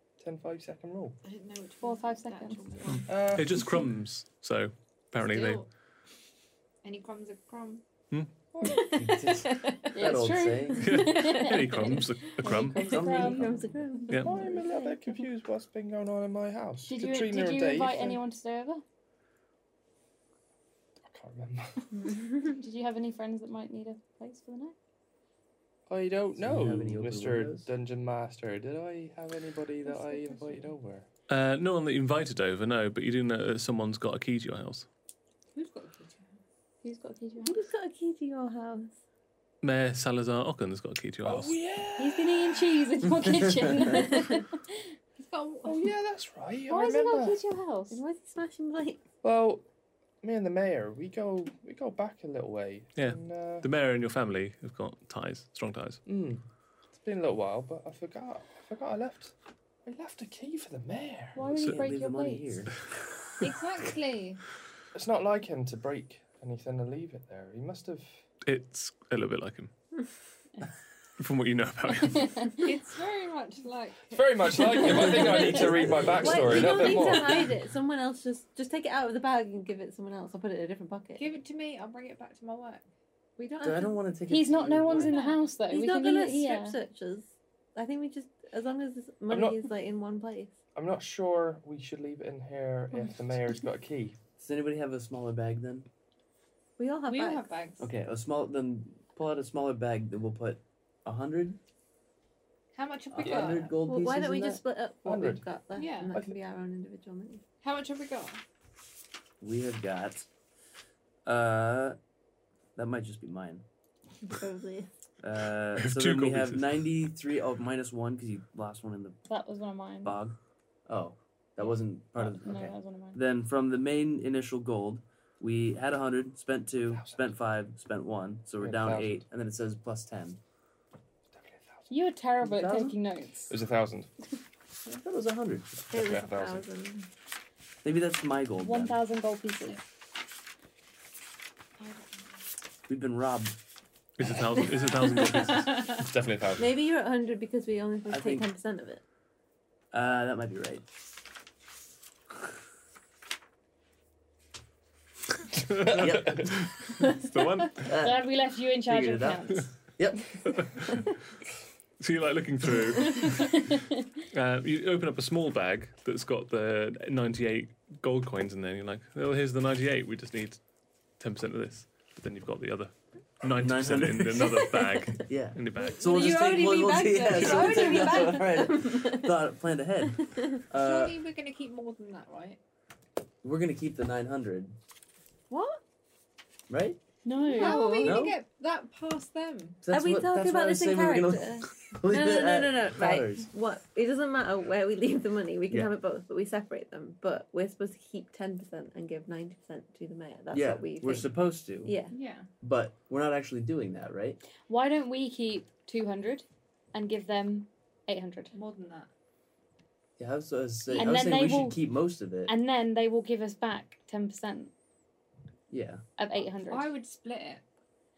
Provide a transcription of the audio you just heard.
10 5 second rule. I didn't know which Four or one five was the actual seconds. Hmm. one. Uh, It's just crumbs, so apparently they. Still, Any crumbs are crumb. Jesus. Yeah, that it's old true. saying. Any crumbs, a, a crumb. Crumbs are Crumb. crumb. Crumbs are crumbs. Yeah. I'm a little bit confused what's been going on in my house. Did you, Katrina did and you Dave. invite uh, anyone to stay over? I can't remember. Did you have any friends that might need a place for the night? I don't So you know, have any open Mr. windows? Dungeon Master. Did I have anybody that That's a I good invited over? Uh, no one that you invited over, no, but you do know that someone's got a key to your house. Who's got the kitchen? Who's got a key to your house? Who's got a key to your house? Mayor Salazar Ocken's got a key to Oh, your house. yeah. He's been eating cheese in your kitchen. He's got. Oh yeah, that's right. Why I has he got a remember. key to your house? And why is he smashing plate? Well, me and the mayor, we go we go back a little way. Yeah. And, uh, The mayor and your family have got ties, strong ties. Mm. It's been a little while, but I forgot. I forgot I left. I left a key for the mayor. Why would So- you Can't break leave the your money plates? here. Exactly. It's not like him to break anything and leave it there. He must have. It's a little bit like him. From what you know about him. it's very much like. Very much like him. I think I need to read my Wait, backstory you a little don't bit need more. to hide it. Someone else just just take it out of the bag and give it to someone else. I'll put it in a different bucket. Give it to me. I'll bring it back to my work. we don't. Dude, I Have to, don't want to take. it Uh, He's to not. your No one's work. in the house though. he's we not can gonna leave it here. strip search us. I think we just as long as this money not- is like in one place. I'm not sure we should leave it in here if the mayor's got a key. Does anybody have a smaller bag then? We all have we bags. all have bags. Okay, a small. Then pull out a smaller bag that will put a hundred, How much have a we got? hundred gold Well, pieces. why don't we in that? just split up what 100. we've got left, Yeah. and I that can thi- be our own individual money. How much have we got? We have got. Uh, that might just be mine. Probably. Uh, I have so two then we gold have pieces. ninety-three. Oh, minus one because you lost one in the That was one of mine. bog. Oh, That wasn't part of. No, Okay. that was one of mine. Then from the main initial gold, we had 100, spent 2, spent 5, spent 1, so we're Yeah, down thousand. 8, and then it says plus 10. You are terrible at Thousand? taking notes. It was a thousand. I thought it was 100. It was Yeah, a thousand. thousand. Maybe that's my gold. One then. thousand gold pieces. We've been robbed. It's a thousand. It's a thousand gold pieces. It's definitely a thousand. Maybe you're at 100 because we only I take think- 10% of it. Uh, that might be right. Yep. It's the one. Glad we left you in charge Figured of it out. accounts. So you're like looking through. Uh, you open up a small bag that's got the 98 gold coins in there. And you're like, well, here's the 98. We just need 10% of this. But then you've got the other 90% in 900. another bag. Yeah. In the bag. So we'll You just take already one. be We'll back take, there. yeah, You so we'll already take be another. Right. Thought planned ahead. Uh, Surely we're going to keep more than that, right? we're gonna keep the 900, What? right? no. How are we No. going to get that past them? That's Are we what- talking that's what I about was this in saying we character? were gonna no, leave no, it no, at no, no. Right. dollars. What? It doesn't matter where we leave the money. We can Yeah. have it both, but we separate them. But we're supposed to keep 10% and give 90% to the mayor. That's yeah, what we we're think. supposed to. yeah. Yeah. But we're not actually doing that, right? Why don't we keep two hundred and give them eight hundred, More than that. Yeah, I was, I was saying, And I was then saying they we will- should keep most of it. and then they will give us back ten percent yeah. of eight hundred. I would split it.